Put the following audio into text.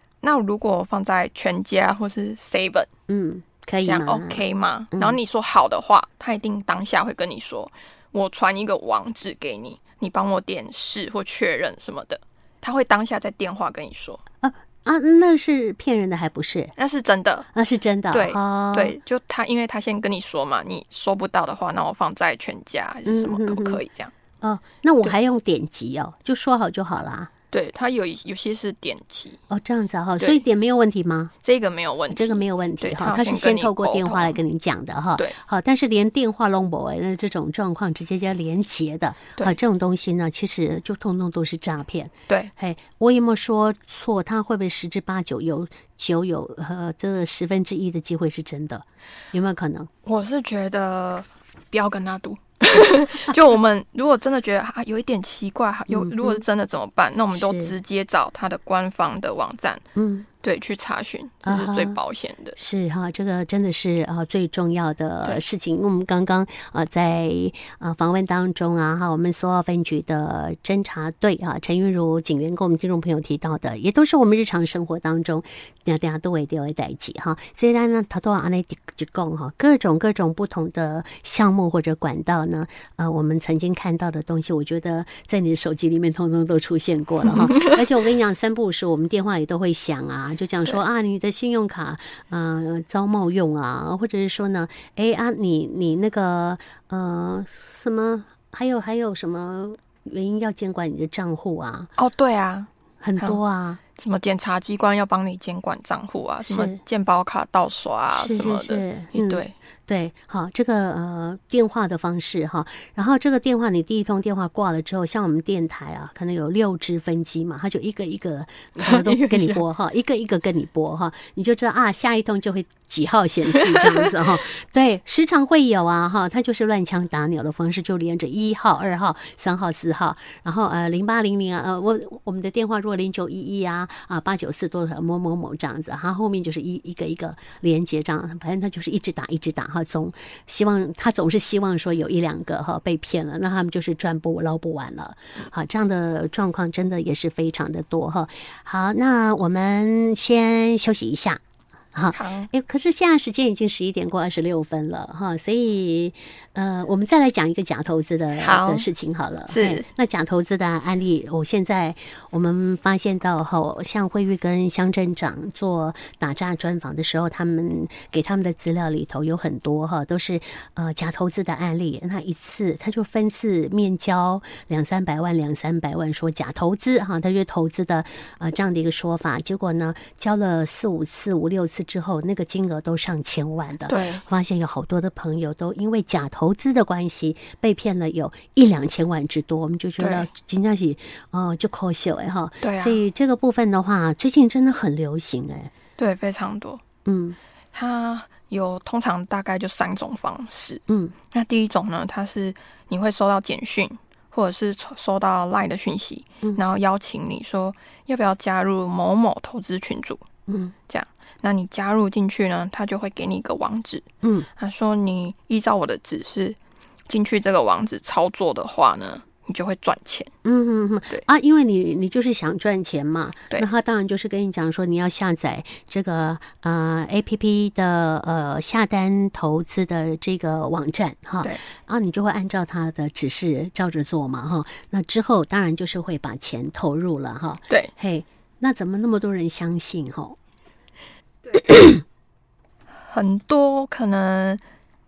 那如果放在全家或是 Seven 嗯，可这以样吗 OK 吗？嗯然后你说好的话，他一定当下会跟你说，我传一个网址给你，你帮我点是或确认什么的，他会当下在电话跟你说，啊，那是骗人的还不是？那是真的。啊，是真的。对哦、对，就他，因为他先跟你说嘛，你收不到的话，那我放在全家还是什么，嗯嗯可不嗯可以这样？哦，那我还用点击哦，就说好就好啦。对，它有一有些是点击，哦，这样子哈、对所以点没有问题吗？这个没有问题，这个没有问题对哈，他他要是先先跟你透过沟电话通来跟你讲的哈。对，好，但是连电话弄不哎，那这种状况直接叫连结的，对啊，这种东西呢，其实就通通都是诈骗。对嘿，我有没有说错？他会不会十之八九有九有呃，这个十分之一的机会是真的？有没有可能？我是觉得不要跟他赌。就我们如果真的觉得啊有一点奇怪，有嗯如果是真的怎么办？那我们都是直接找他的官方的网站，嗯，对，去查询，这啊哈是最保险的。是哈，这个真的是啊、呃最重要的对事情。因为我们刚刚啊、呃在啊、呃访问当中啊哈，我们所有分局的侦查队啊，陈玉如警员跟我们听众朋友提到的，也都是我们日常生活当中大家都会都会代际哈。所以呢，那他都安内一共哈，各种各种不同的项目或者管道呢，呃，我们曾经看到的东西，我觉得在你的手机里面通通都出现过了 哈。而且我跟你讲，三不五时我们电话也都会响啊，就讲说啊，你的信用卡呃遭冒用啊，或者是说呢，哎啊，你你那个呃什么，还有还有什么原因要监管你的账户啊，哦，对啊，很多啊，什么检察机关要帮你监管账户啊，是什么健保卡盗刷啊是什是么的，是，一嗯。对，对，好，这个呃电话的方式哈，然后这个电话你第一通电话挂了之后，像我们电台啊，可能有六支分机嘛，它就一个一 个呃都跟你播哈，一个一个跟你播哈，你就知道啊下一通就会几号显示这样子 哈。对，时常会有啊哈，它就是乱枪打鸟的方式，就连着一号、二号、三号、四号，然后呃零八零零啊，呃我我们的电话如果零九一一啊啊八九四多少某某某这样子，它后面就是一一个一个连接这样，反正它就是一直打一直打哈，总希望他总是希望说有一两个哈被骗了，那他们就是赚不捞不完了，好这样的状况真的也是非常的多哈。好，那我们先休息一下。好，哎，可是现在时间已经十一点过二十六分了哈，所以呃，我们再来讲一个假投资的好的事情好了。是哎那假投资的案例，我现在我们发现到哈，像惠玉跟乡镇长做打诈专访的时候，他们给他们的资料里头有很多哈，都是呃假投资的案例。那一次他就分次面交两三百万、两三百万，说假投资哈，他就投资的呃这样的一个说法。结果呢，交了四五次、五六次之后，那个金额都上千万的。对，发现有好多的朋友都因为假投资的关系被骗了有一两千万之多，我们就觉得对今天是哦就可惜哎哈。对啊所，以这个部分的话，最近真的很流行哎。对，非常多。嗯它有通常大概就三种方式。嗯那第一种呢，它是你会收到简讯，或者是收收到 LINE 的讯息，嗯然后邀请你说要不要加入某某投资群组。嗯那你加入进去呢，他就会给你一个网址，嗯，他说你依照我的指示进去这个网址操作的话呢，你就会赚钱。嗯嗯嗯对，啊，因为你你就是想赚钱嘛，对那他当然就是跟你讲说你要下载这个呃 A P P 的呃下单投资的这个网站哈，对啊，你就会按照他的指示照着做嘛哈，那之后当然就是会把钱投入了哈，对，嘿，那怎么那么多人相信哈？很多可能